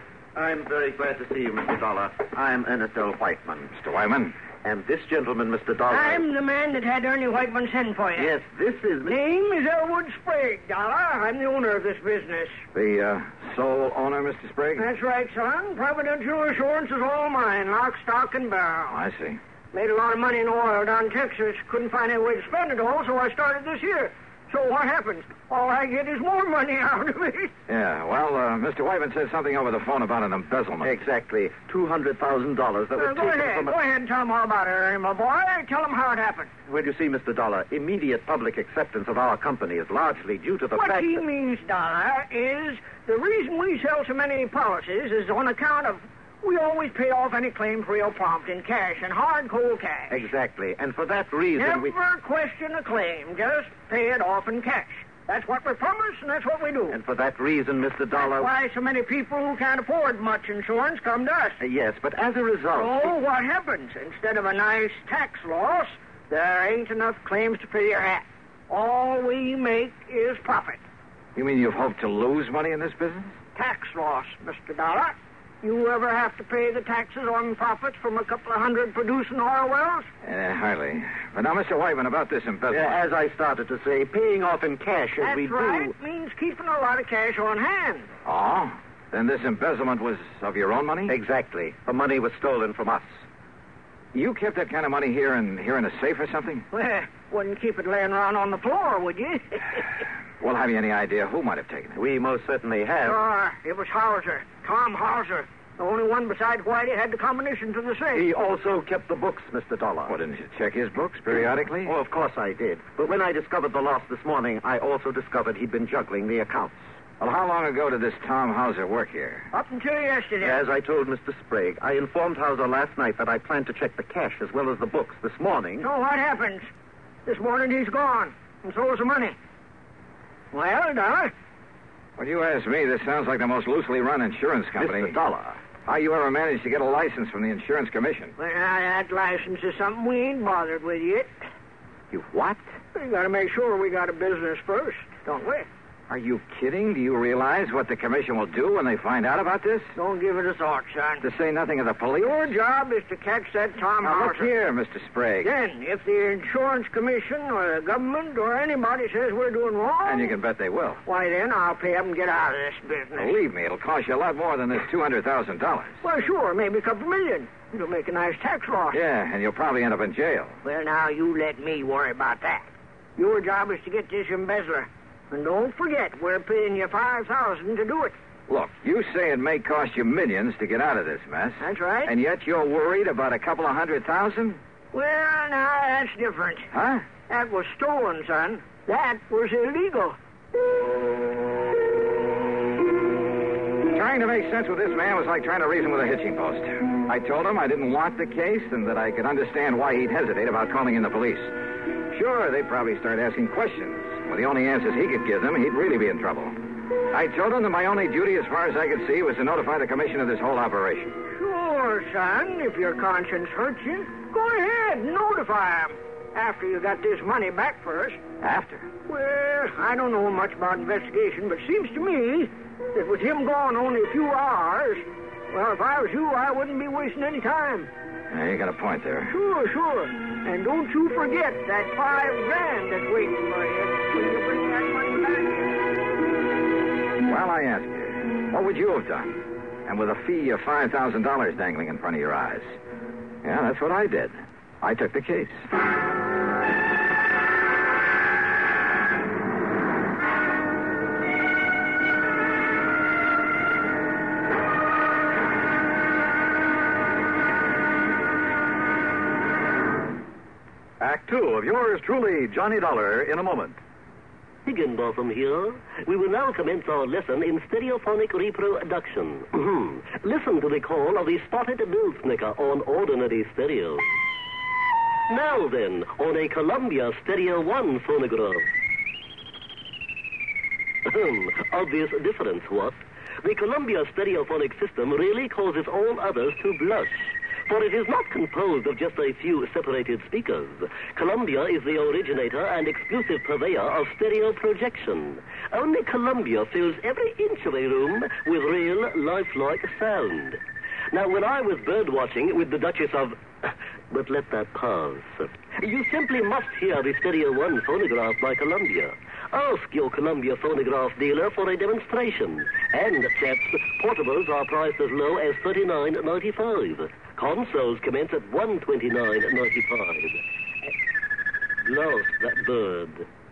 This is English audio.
I'm very glad to see you, Mr. Dollar. I'm Ernest L. Whiteman. Mr. Wyman, And this gentleman, Mr. Dollar. I'm the man that had Ernie Whiteman send for you. Yes, this is Mr. Name is Elwood Sprague, Dollar. I'm the owner of this business. the uh, sole owner, Mr. Sprague? That's right, son. Providential Assurance is all mine, lock, stock, and Oh, barrel. I see. Made a lot of money in oil down in Texas. Couldn't find any way to spend it all, so I started this here. So what happens? All I get is more money out of it. Yeah, well, uh, Mr. Wyman said something over the phone about an embezzlement. Exactly. $200,000 that Uh, was go taken ahead. from a... Go ahead and tell them all about it, Ernie, my boy. Tell them how it happened. Well, you see, Mr. Dollar, immediate public acceptance of our company is largely due to the What fact he that... means, Dollar, is the reason we sell so many policies is on account of we always pay off any claims real prompt in cash and hard cold cash. Exactly. And for that reason, Never we... question a claim, just pay it off in cash. That's what we promise, and that's what we do. And for that reason, Mr. Dollar... Why so many people who can't afford much insurance come to us? Uh, Yes, but as a result... So what happens? Instead of a nice tax loss, there ain't enough claims to pay your hat. All we make is profit. You mean you've hoped to lose money in this business? tax loss, Mr. Dollar. You ever have to pay the taxes on profits from a couple of hundred producing oil wells? Uh, hardly. But now, Mr. Wyman, about this uh, embezzlement. as I started to say, paying off in cash as That's we right. do... Means keeping a lot of cash on hand. Oh? Then this embezzlement was of your own money? Exactly. The money was stolen from us. You kept that kind of money here in here in a safe or something? Well, wouldn't keep it laying around on the floor, would you? Well, have you any idea who might have taken it? Uh, We most certainly have. Sure. It was Hauser, Tom Hauser. The only one besides Whitey had the combination to the safe. He also kept the books, Mr. Dollar. Well, didn't you check his books periodically? Oh, of course I did. But when I discovered the loss this morning, I also discovered he'd been juggling the accounts. Well, how long ago did this Tom Hauser work here? Up until yesterday. As I told Mr. Sprague, I informed Hauser last night that I planned to check the cash as well as the books this morning. So what happens? This morning he's gone, and so is the money. Well, Dollar, When you ask me, this sounds like the most loosely run insurance company. Mr. Dollar. How you ever managed to get a license from the insurance commission? well, that license is something we ain't bothered with yet. You what? We gotta make sure we got a business first, don't we? Are you kidding? Do you realize what the commission will do when they find out about this? Don't give it a thought, son. To say nothing of the police. Your job is to catch that Tom Now, look Hauser. here, Mr. Sprague. Then, if the insurance commission or the government or anybody says we're doing wrong, And you can bet they will. why then I'll pay up and get out of this business. Believe me, it'll cost you a lot more than this $200,000. Well, sure, maybe a couple million. It'll make a nice tax loss. Yeah, and you'll probably end up in jail. Well, now you let me worry about that. Your job is to get this embezzler, and don't forget we're paying you five thousand to do it. Look, you say it may cost you millions to get out of this mess. That's right. And yet you're worried about a couple of hundred thousand? Well, now that's different. Huh? That was stolen, son. That was illegal. Trying to make sense with this man was like trying to reason with a hitching post. I told him I didn't want the case and that I could understand why he'd hesitate about calling in the police. Sure, they'd probably start asking questions. With the only answers he could give them, he'd really be in trouble. I told him that my only duty, as far as I could see, was to notify the commission of this whole operation. Sure, son. If your conscience hurts you, go ahead, notify 'em. After you got this money back first. After? Well, I don't know much about investigation, but it seems to me that with him gone only a few hours, well, if I was you, I wouldn't be wasting any time. Now, Uh, you got a point there. Sure, sure. And don't you forget that five grand that's waiting for you. Will you bring that money back? Well, I ask you, what would you have done? And with a fee of $5,000 dangling in front of your eyes. Yeah, that's what I did. I took the case. Act two of yours truly, Johnny Dollar, in a moment. Higginbotham here. We will now commence our lesson in stereophonic reproduction. Listen to the call of the spotted bill-snicker on ordinary stereo. Now then, on a Columbia Stereo 1 phonograph. Ahem. Obvious difference, what? The Columbia stereophonic system really causes all others to blush. For it is not composed of just a few separated speakers. Columbia is the originator and exclusive purveyor of stereo projection. Only Columbia fills every inch of a room with real, lifelike sound. Now, when I was birdwatching with the Duchess of. But let that pass. You simply must hear the Stereo 1 phonograph by Columbia. Ask your Columbia phonograph dealer for a demonstration. And, chaps, portables are priced as low as thirty-nine ninety-five. Consoles commence at one twenty-nine ninety-five. Lost that bird.